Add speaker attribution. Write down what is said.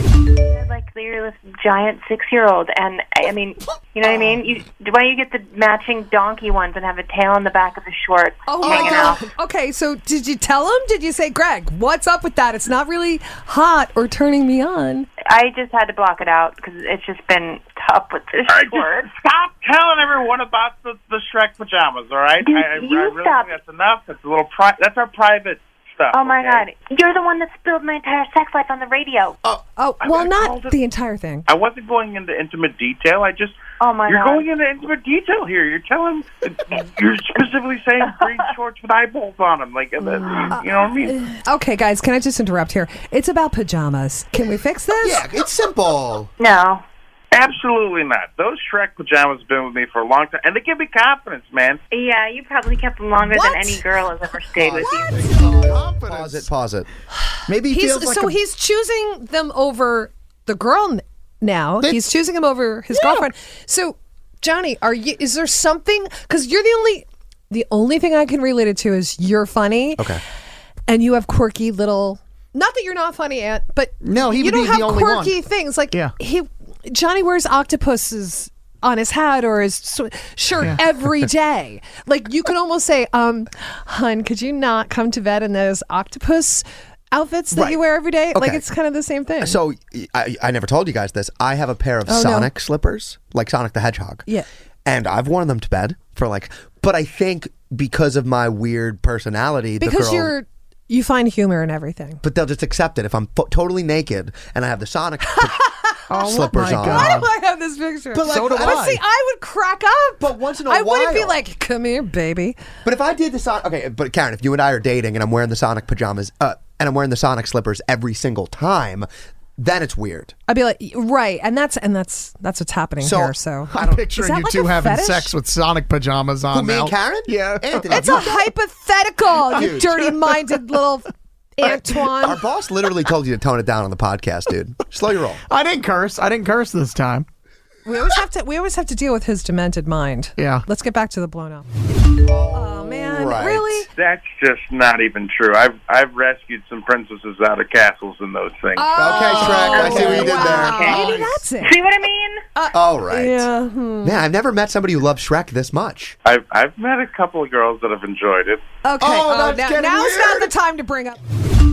Speaker 1: like you're this giant six year old and I I mean you know what I mean? You why don't you get the matching donkey ones and have a tail on the back of the shorts
Speaker 2: Oh my
Speaker 1: hanging out?
Speaker 2: god. Okay, so did you tell him? Did you say, "Greg, what's up with that? It's not really hot or turning me on."
Speaker 1: I just had to block it out because it's just been tough with the
Speaker 3: All right,
Speaker 1: shorts.
Speaker 3: just stop telling everyone about the, the Shrek pajamas. All right,
Speaker 1: Dude,
Speaker 3: I, I, I
Speaker 1: you
Speaker 3: really
Speaker 1: stop.
Speaker 3: think that's enough. That's a little pri- That's our private stuff.
Speaker 1: Oh my
Speaker 3: okay?
Speaker 1: god, you're the one that spilled my entire sex life on the radio.
Speaker 2: Oh,
Speaker 3: I
Speaker 2: well,
Speaker 3: got
Speaker 2: not
Speaker 3: called it-
Speaker 2: the entire thing.
Speaker 3: I wasn't going into intimate detail. I just.
Speaker 1: Oh, my
Speaker 3: You're
Speaker 1: God.
Speaker 3: going into intimate detail here. You're telling. you're specifically saying green shorts with eyeballs on them. Like, uh, you know what I mean?
Speaker 2: Okay, guys, can I just interrupt here? It's about pajamas. Can we fix this?
Speaker 4: yeah, it's simple.
Speaker 1: No.
Speaker 3: Absolutely not. Those Shrek pajamas have been with me for a long time, and they give me confidence, man.
Speaker 1: Yeah, you probably kept them longer
Speaker 2: What?
Speaker 1: than any girl has ever stayed with you.
Speaker 2: Oh.
Speaker 4: Pause it, pause it.
Speaker 5: Maybe he
Speaker 2: He's,
Speaker 5: feels like
Speaker 2: so
Speaker 5: a-
Speaker 2: he's choosing them over the girl n- now. he's choosing him over his girlfriend. So, Johnny, are you? Is there something? Because you're the only, the only thing I can relate it to is you're funny.
Speaker 4: Okay.
Speaker 2: And you have quirky little. Not that you're not funny, Aunt, but
Speaker 5: No, he
Speaker 2: you
Speaker 5: would
Speaker 2: don't
Speaker 5: be the
Speaker 2: have
Speaker 5: only one.
Speaker 2: quirky things like
Speaker 5: Yeah.
Speaker 2: he. Johnny wears octopuses on his hat or his sw- shirt every day. like you could almost say, um, "Hun, could you not come to bed in those octopus outfits that you
Speaker 4: Right.
Speaker 2: wear every day?" Like
Speaker 4: Okay.
Speaker 2: it's kind of the same thing.
Speaker 4: So I, I never told you guys this. I have a pair of
Speaker 2: Oh, no.
Speaker 4: Sonic slippers, like Sonic the Hedgehog.
Speaker 2: Yeah.
Speaker 4: And I've worn them to bed for like, but I think because of my weird personality, the
Speaker 2: because
Speaker 4: girl-
Speaker 2: you're you find humor in everything.
Speaker 4: but they'll just accept it if I'm fo- totally naked and I have the Sonic
Speaker 5: oh,
Speaker 4: slippers
Speaker 5: my
Speaker 4: on.
Speaker 5: God.
Speaker 2: I have this picture. But
Speaker 4: like, So do
Speaker 2: I,
Speaker 4: I.
Speaker 2: see, I would crack up.
Speaker 4: But once in a
Speaker 2: I wouldn't be
Speaker 4: while.
Speaker 2: like, "Come here, baby."
Speaker 4: But if I did the Sonic, okay, but Karen, if you and I are dating and I'm wearing the Sonic pajamas, uh, and I'm wearing the Sonic slippers every single time, then it's weird.
Speaker 2: I'd be like, "Right," and that's and that's that's what's happening
Speaker 4: So,
Speaker 2: here. So
Speaker 5: I'm picturing
Speaker 2: that
Speaker 5: you
Speaker 2: like
Speaker 5: two
Speaker 2: a
Speaker 5: having
Speaker 2: fetish?
Speaker 5: sex with Sonic pajamas on.
Speaker 4: Who, me and
Speaker 5: now.
Speaker 4: Karen?
Speaker 5: Yeah.
Speaker 4: Anthony,
Speaker 2: It's a hypothetical, you
Speaker 4: Dude.
Speaker 2: dirty-minded little
Speaker 4: our
Speaker 2: Antoine.
Speaker 4: boss literally told you to tone it down on the podcast, dude. Slow your roll.
Speaker 5: I didn't curse. I didn't curse this time.
Speaker 2: We always have to. We always have to deal with his demented mind.
Speaker 5: Yeah.
Speaker 2: Let's get back to the blown up. Oh man,
Speaker 4: Right.
Speaker 2: really?
Speaker 3: That's just not even true. I've I've rescued some princesses out of castles and those things.
Speaker 4: Okay,
Speaker 2: Oh,
Speaker 4: Shrek, I see what you did
Speaker 2: Wow.
Speaker 4: there.
Speaker 2: Maybe that's it.
Speaker 1: Oh. See what I mean?
Speaker 4: All right.
Speaker 2: Yeah. hmm.
Speaker 4: Man, I've never met somebody who loves Shrek this much.
Speaker 3: I've I've met a couple of girls that have enjoyed it.
Speaker 2: Okay.
Speaker 4: Oh,
Speaker 2: Oh,
Speaker 4: that's
Speaker 2: now,
Speaker 4: getting
Speaker 2: now's not
Speaker 4: weird.
Speaker 2: the time to bring up.